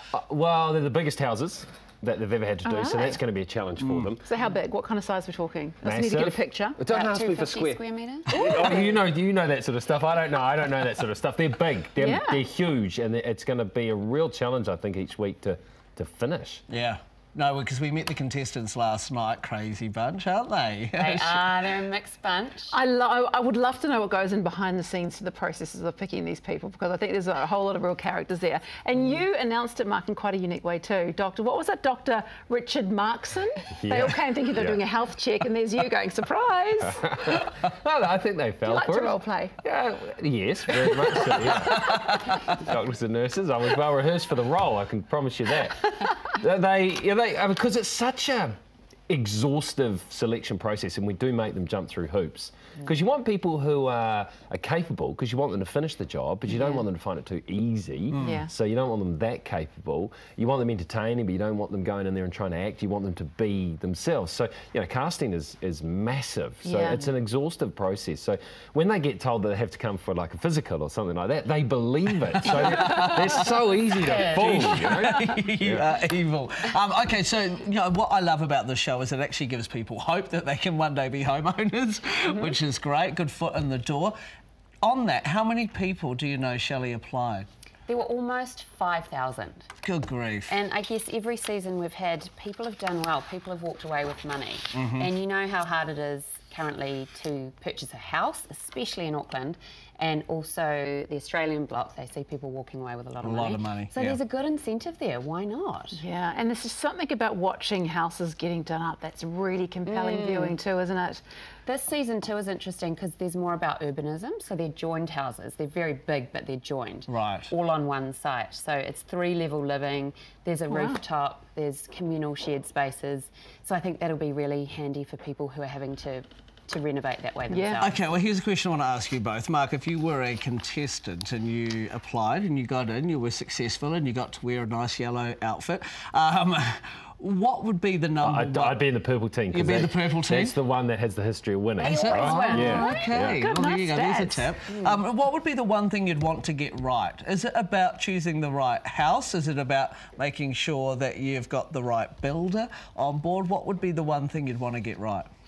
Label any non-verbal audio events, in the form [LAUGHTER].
Uh, well, they're the biggest houses that they've ever had to do, so that's going to be a challenge for them. So how big? What kind of size are we're talking? I just need to get a picture. But don't About ask me for 250 square. square metres. [LAUGHS] oh, you know, you know that sort of stuff. I don't know. I don't know that sort of stuff. They're big. They're, Yeah. they're huge, and it's going to be a real challenge, I think, each week to to finish. Yeah. No, because we met the contestants last night. Crazy bunch, aren't they? They [LAUGHS] are, they're a mixed bunch. I, lo- I would love to know what goes in behind the scenes to the processes of picking these people because I think there's a whole lot of real characters there. And mm. you announced it, Mark, in quite a unique way too. Doctor, what was that, Dr. Richard Markson? They all came thinking they're Yeah. doing a health check and there's you going, surprise! [LAUGHS] Well, I think they fell like for to it. role play? Yeah, yes, very much so, yeah. [LAUGHS] Doctors and nurses, I was well rehearsed for the role, I can promise you that. they, yeah, they, uh, because it's such a exhaustive selection process and we do make them jump through hoops. Because you want people who are, are capable, because you want them to finish the job, but you don't want them to find it too easy. Yeah. So you don't want them that capable. You want them entertaining, but you don't want them going in there and trying to act. You want them to be themselves. So, you know, casting is, is massive. So Yeah. it's an exhaustive process. So when they get told that they have to come for like a physical or something like that, they believe it. So they're, [LAUGHS] they're so easy to fool, you know? [LAUGHS] you are evil. Um, okay, so you know what I love about this show is it actually gives people hope that they can one day be homeowners, which is great. Good foot in the door. On that, how many people do you know Shelley applied? There were almost 5,000. Good grief. And I guess every season we've had, people have done well, people have walked away with money. Mm-hmm. And you know how hard it is currently to purchase a house, especially in Auckland. And also the Australian block, they see people walking away with a lot of A money. lot of money, So yeah. there's a good incentive there. Why not? Yeah, and there's just something about watching houses getting done up that's really compelling Mm. viewing too, isn't it? This season too is interesting because there's more about urbanism. So they're joined houses. They're very big, but they're joined. Right. All on one site. So it's three level living. There's a Wow. rooftop. There's communal shared spaces. So I think that'll be really handy for people who are having to to renovate that way Yeah. themselves. Okay, well, here's a question I want to ask you both. Mark, if you were a contestant and you applied and you got in, you were successful and you got to wear a nice yellow outfit, um, what would be the number I'd, one? I'd be in the purple team. 'cause You'd be in the purple team? That's the one that has the history of winning. Is it? always win. Yeah. Okay. Good, well, there you go. nice There's a tip. Um, what would be the one thing you'd want to get right? Is it about choosing the right house? Is it about making sure that you've got the right builder on board? What would be the one thing you'd want to get right?